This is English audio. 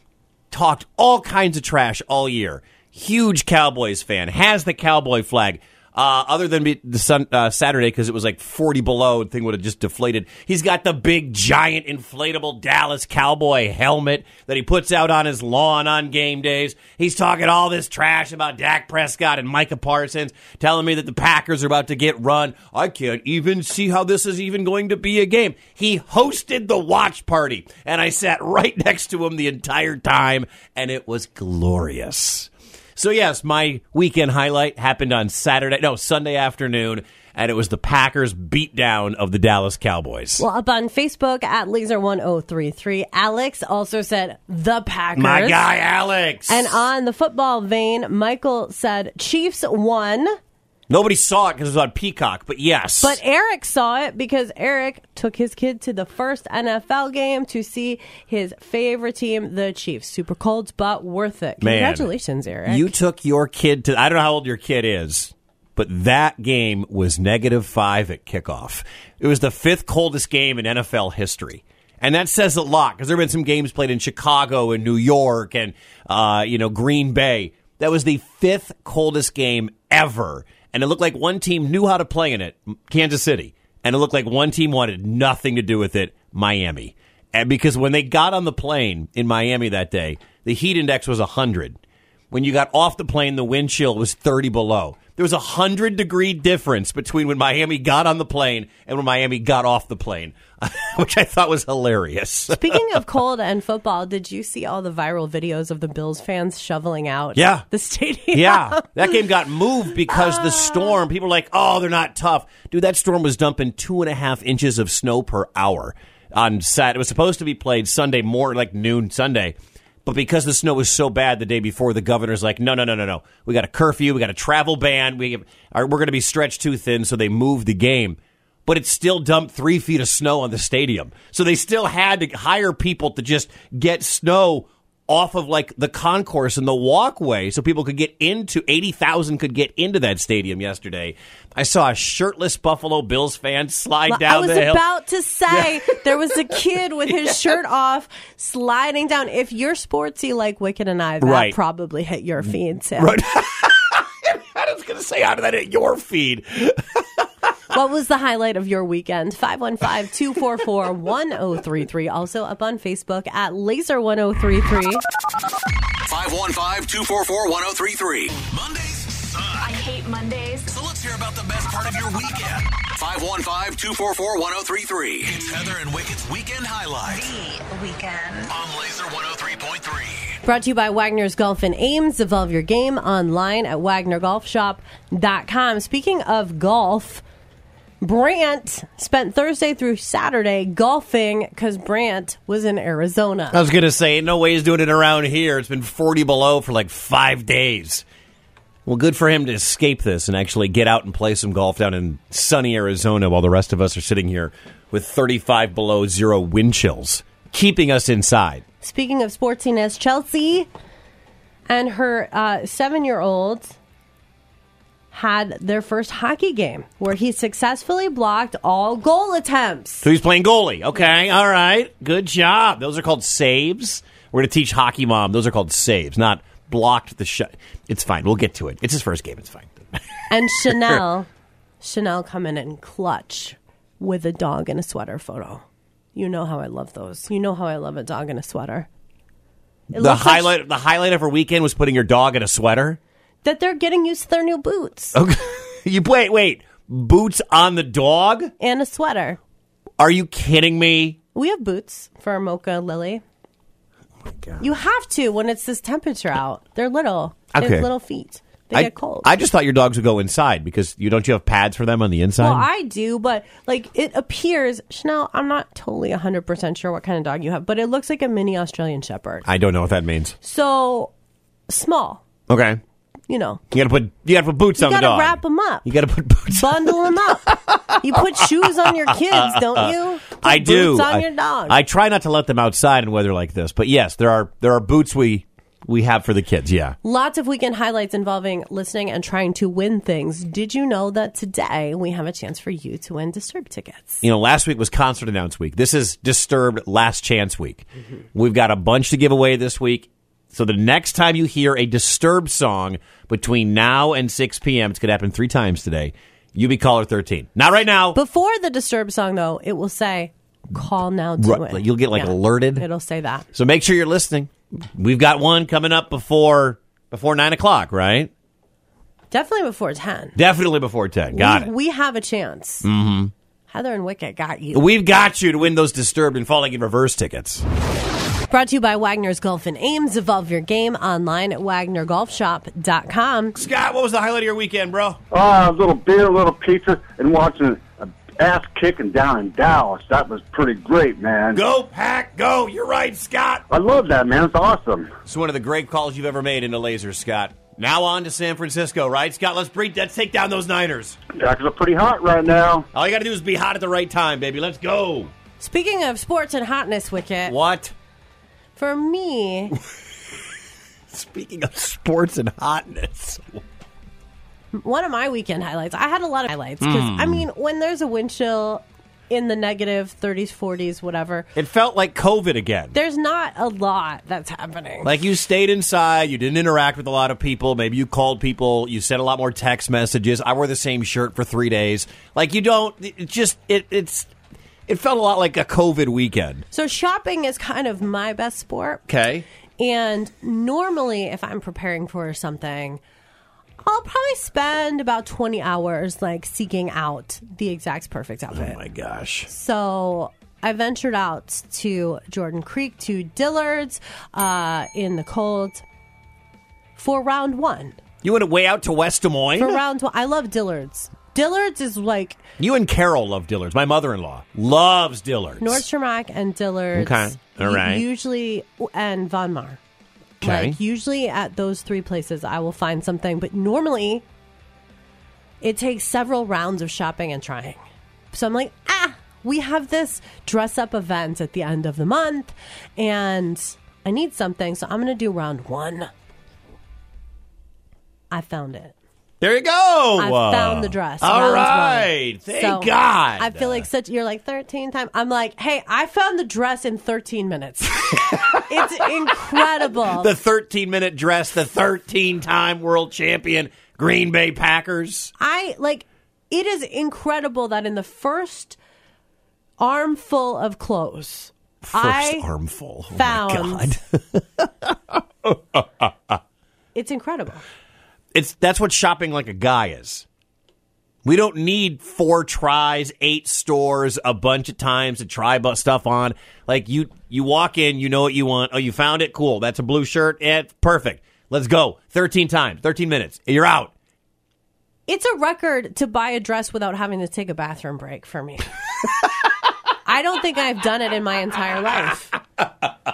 talked all kinds of trash all year. Huge Cowboys fan, has the cowboy flag. Uh, other than be- the sun, uh, Saturday, because it was like 40 below, and thing would have just deflated. He's got the big, giant, inflatable Dallas Cowboy helmet that he puts out on his lawn on game days. He's talking all this trash about Dak Prescott and Micah Parsons, telling me that the Packers are about to get run. I can't even see how this is even going to be a game. He hosted the watch party, and I sat right next to him the entire time, and it was glorious. So yes, my weekend highlight happened on Saturday, no Sunday afternoon, and it was the Packers beatdown of the Dallas Cowboys. Well, up on Facebook at Laser1033, Alex also said the Packers. my guy Alex. And uh, on the football vein, Michael said Chiefs won, Nobody saw it because it was on Peacock, but yes, but Eric saw it because Eric took his kid to the first NFL game to see his favorite team, the Chiefs. Super cold, but worth it. Man. Congratulations, Eric. you took your kid to. I don't know how old your kid is. But that game was negative five at kickoff. It was the fifth coldest game in NFL history. And that says a lot because there have been some games played in Chicago and New York and, uh, you know, Green Bay. That was the fifth coldest game ever. And it looked like one team knew how to play in it, Kansas City. And it looked like one team wanted nothing to do with it, Miami. And because when they got on the plane in Miami that day, the heat index was 100. When you got off the plane, the wind chill was 30 below. There was a 100 degree difference between when Miami got on the plane and when Miami got off the plane, which I thought was hilarious. Speaking of cold and football, did you see all the viral videos of the Bills fans shoveling out Yeah. the stadium? Yeah, that game got moved because the storm. People were like, "Oh, they're not tough, dude." That storm was dumping two and a half inches of snow per hour on Sat. It was supposed to be played Sunday morning, like noon Sunday, but because the snow was so bad the day before, the governor's like, "No, no, no, no, no. We got a curfew. We got a travel ban. We are we're going to be stretched too thin." So they moved the game but it still dumped three feet of snow on the stadium. So they still had to hire people to just get snow off of like the concourse and the walkway so people could get into 80,000 could get into that stadium yesterday. I saw a shirtless Buffalo Bills fan slide Well, down I was the hill. about to say there was a kid with his shirt off sliding down. If you're sportsy like Wicked and I, that Right. probably hit your feed too. I was going to say, how did that hit your feed? What was the highlight of your weekend? 515-244-1033. Also up on Facebook at Laser1033. 515-244-1033. Mondays suck. I hate Mondays. So let's hear about the best part of your weekend. 515-244-1033. It's Heather and Wicket's weekend highlight The weekend. on Laser 103.3. Brought to you by Wagner's Golf and Ames. Evolve your game online at WagnerGolfShop.com. Speaking of golf, Brant spent Thursday through Saturday golfing because Brant was in Arizona. I was gonna say, ain't no way he's doing it around here. It's been forty below for like five days. Well, good for him to escape this and actually get out and play some golf down in sunny Arizona while the rest of us are sitting here with thirty-five below zero wind chills, keeping us inside. Speaking of sportsiness, Chelsea and her uh, seven year old had their first hockey game where he successfully blocked all goal attempts. So he's playing goalie. Okay, all right, good job. Those are called saves. We're gonna teach hockey mom. Those are called saves, not blocked the shot. It's fine. We'll get to it. It's his first game. It's fine. And Chanel, Chanel coming in clutch with a dog in a sweater photo. You know how I love those. You know how I love a dog in a sweater. It The looks like highlight. the highlight of her weekend was putting her dog in a sweater. that they're getting used to their new boots Okay. you wait, wait. Boots on the dog? and a sweater. Are you kidding me? We have boots for Mocha Lily. Oh You have to when it's this temperature out. They're little. They Okay. have little feet. They I, get cold. I just thought your dogs would go inside because you don't you have pads for them on the inside? well, I do, but like it appears, Chanel, I'm not totally 100% sure what kind of dog you have, but it looks like a mini Australian Shepherd. I don't know what that means. So small, Okay. you know. You gotta put you gotta put boots You on the gotta dog. wrap 'em up. You gotta put boots on Bundle them up. you put shoes on your kids, don't you? Put I do. Boots on I, your dog. I try not to let them outside in weather like this, but yes, there are there are boots we we have for the kids, yeah. Lots of weekend highlights involving listening and trying to win things. Did you know that today we have a chance for you to win Disturb tickets? you know, last week was concert announce week. This is disturbed last chance week. Mm-hmm. We've got a bunch to give away this week. So the next time you hear a disturbed song between now and 6 p.m., it's going to happen three times today. You be caller 13. Not right now. Before the Disturb song, though, it will say, call now to Right, win. like, you'll get, like, alerted. It'll say that. so make sure you're listening. We've got one coming up before before 9 o'clock, right? Definitely before 10. Definitely before 10. Got we, it. we have a chance. Mm-hmm. Heather and Wicket got you. We've got you to win those disturbed and falling in reverse tickets. Brought to you by Wagner's Golf and Ames. Evolve your game online at wagnergolfshop.com. Scott, what was the highlight of your weekend, bro? Ah, a little beer, a little pizza, and watching an ass kicking down in Dallas. That was pretty great, man. Go, pack, go. You're right, Scott. I love that, man. It's awesome. It's one of the great calls you've ever made into laser, Scott. Now on to San Francisco, right, Scott? Let's breed. Let's take down those Niners. Jackets are pretty hot right now. All you got to do is be hot at the right time, baby. Let's go. Speaking of sports and hotness, Wicket, What? for me, Speaking of sports and hotness, one of my weekend highlights. I had a lot of highlights because I mean, when there's a wind chill in the negative 30s, 40s, whatever, it felt like COVID again. there's not a lot that's happening. Like you stayed inside, you didn't interact with a lot of people. Maybe you called people, you sent a lot more text messages. I wore the same shirt for three days. Like you don't. It just it it's it felt a lot like a COVID weekend. so shopping is kind of my best sport. Okay. And normally, if I'm preparing for something, I'll probably spend about 20 hours like seeking out the exact perfect outfit. Oh my gosh. So I ventured out to Jordan Creek to Dillard's uh, in the cold for round one. You went way out to West Des Moines. For round one, I love Dillard's. Dillard's is like You and Carol love Dillard's. My mother-in-law loves Dillard's. Nordstrom Rack and Dillard's. Okay. All u- right. Usually, and Von Mar. Okay. Like, usually at those three places, I will find something, but normally it takes several rounds of shopping and trying. So I'm like, ah, we have this dress up event at the end of the month, and I need something, so I'm going to do round one. I found it. there you go. I found the dress. All round right. one. Thank So, God. I feel like such. You're like 13 time. I'm like, hey, I found the dress in 13 minutes. it's incredible. the 13-minute dress, the 13-time world champion Green Bay Packers. I like. It is incredible that in the first armful of clothes, First I armful. Oh, my found. God. it's incredible. It's that's what shopping like a guy is. We don't need four tries, eight stores, a bunch of times to try bu- stuff on. Like you, you walk in, you know what you want. Oh, you found it. Cool. That's a blue shirt. Eh, perfect. Let's go. Thirteen times, thirteen minutes. You're out. It's a record to buy a dress without having to take a bathroom break for me. I don't think I've done it in my entire life.